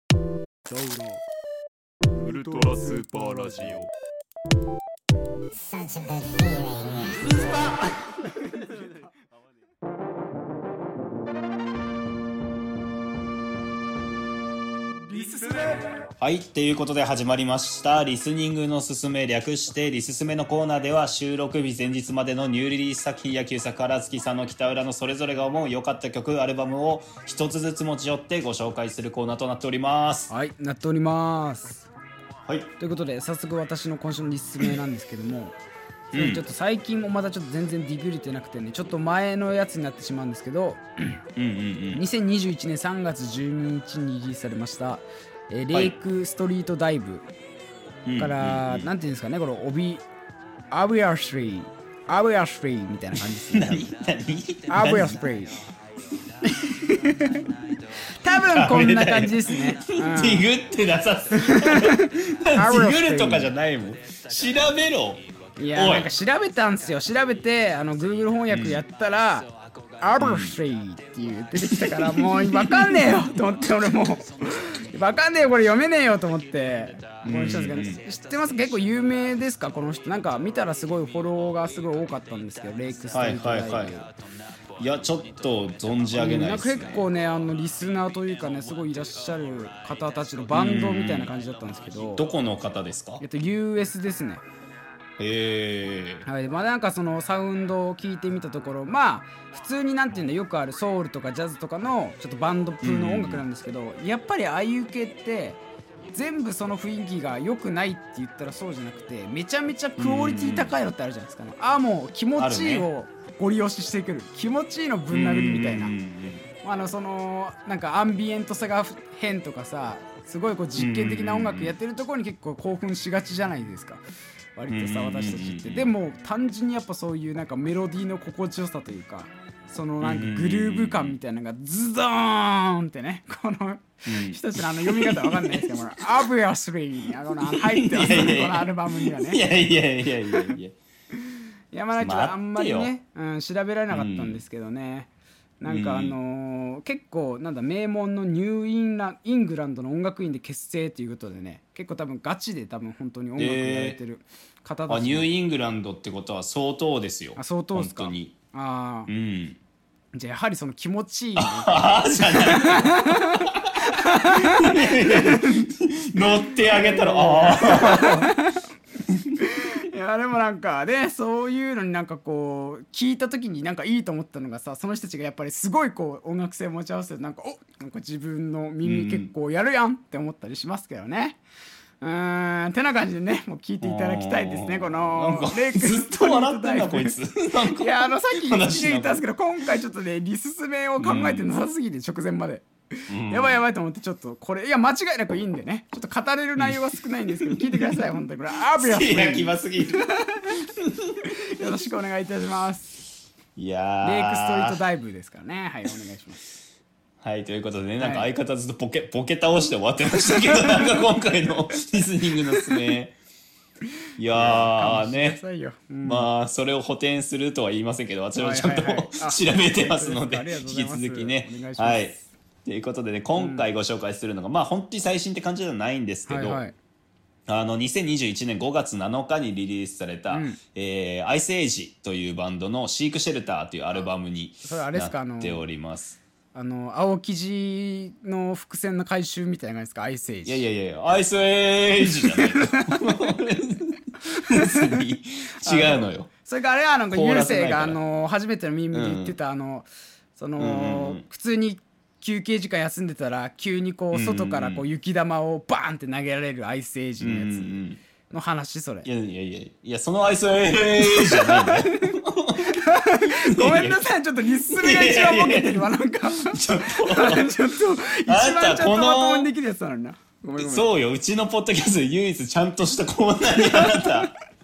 ウルトラスーパーラジオリススはい、っていうことで始まりました。リスニングのすすめ、略してリスすめのコーナーでは収録日前日までのニューリリース作品や旧作から月さんの北浦のそれぞれが思う良かった曲、アルバムを一つずつ持ち寄ってご紹介するコーナーとなっております。はいなっておりますはい。ということで早速私の今週のリス名なんですけども、それちょっと最近もまだちょっと全然ディビュれてなくてねちょっと前のやつになってしまうんですけどうんうん2021年3月12日にリリースされました「えーレイクストリートダイブ」うん。から、うんうんうんなんていうんですかねこの帯「アブヤスリー」「アブヤスリー」みたいな感じですね 何何アブヤスリー 多分こんな感じですね、何 ディグってなさ すぎディグるとかじゃないもん。調べろ。うん、いやおいなんか調べたんですよ調べてあの Google 翻訳やったら、アブヤスリーっていう出てきたからもうわかんねえよと思って俺もうわかんねえよこれ読めねえよと思ってこの人ですけど知ってます結構有名ですかこの人なんか見たらすごいフォローがすごい多かったんですけどレイクスタイルとかいう、はいはいはいいや、ちょっと存じ上げないなでんかす、結ね。構ねあのリスナーというかねすごいいらっしゃる方たちのバンドみたいな感じだったんですけどどこの方ですかえっと US ですねへえ。はいまあなんかそのサウンドを聞いてみたところまあ普通になんていうんだよくあるソウルとかジャズとかのちょっとバンド風の音楽なんですけどやっぱりああいう系って全部その雰囲気が良くないって言ったらそうじゃなくてめちゃめちゃクオリティ高いのってあるじゃないですかねああもう気持ちいいあるをゴリ押ししてくる気持ちいいのぶん殴るみたいな。あのそのなんかアンビエントさが変とかさすごいこう実験的な音楽やってるところに結構興奮しがちじゃないですか割とさうん私たちってうんでも単純にやっぱそういうなんかメロディーの心地よさというかそのなんかグルーヴ感みたいなのがズドーンってね このうん人たちのあの読み方わかんないですけどこの「アブヤスリー」あの入ってますいやいやいねやこのアルバムにはねいやいやいやいやいや。山田家はあんまりね、うん、調べられなかったんですけどね、なんかあのー結構なんだ名門のニューインライングランドの音楽院で結成ということでね結構多分ガチで多分本当に音楽やられてる方あたちニュの、ーイングランドってことは相当ですよ。あ相当ですか本当に。あうーん。じゃあやはりその気持ちいい、ね、ああじゃない。乗ってあげたらああ。いやでもなんかねそういうのになんかこう聞いた時になんかいいと思ったのがさその人たちがやっぱりすごいこう音楽性持ち合わせてなんかおなんか自分のうん耳結構やるやんって思ったりしますけどね。うーんてな感じでねもう聞いていただきたいですねこのなんかレイクずっと笑ってんなこいつ。なんいかやあのさっき一話での言中ったんですけど今回ちょっとねリススメを考えてなさすぎて直前まで、んやばいやばいと思ってちょっとこれいや間違いなくいいんでねちょっと語れる内容は少ないんですけど聞いてください本当にこれアブヤス手がにきますぎる。よろしくお願いいたしますいやーレイクストリートダイブですからね。はい、お願いします。はい、ということでね、なんかは相方ずっとボケ、ボケ倒して終わってましたけど、なんか今回のリスニングのすね。いやー勘弁してねく。ださいようんまあそれを補填するとは言いませんけど私もちゃんと はいはいはいあ調べてますので本当ですかありがとうござい引きます続きねお願いしますはいということでね今回ご紹介するのが、まあ本当に最新って感じではないんですけど、はいはい。あの2021年5月7日にリリースされた「うんえーアイスエイジ」というバンドの「シークシェルター」というアルバムにそれあれっすかあのなっております。あの青生地の伏線の回収みたいな感じですかアイスエイいやいジやいや、アイスエイジじゃ ないよ別に違うのよ。それからあれはなんかコーゆるラスないせかいらがあの初めてのミームで言ってたあのそうんうんうのん普通に休憩時間休んでたら急にこう外からこう雪玉をバーンって投げられるアイスエイジうんうのやんつの話それいやいやいやいや、そのアイスエイジじゃないのよ。ごめんなさいちょっとリススメが一番ボケてるわなんかちょっとあれちょっと一あ番んちたゃんとこのまともにできるやつなのになごめんごめんそうよ、うちのポッドキャストで唯一ちゃんとしたコーナーにあな た、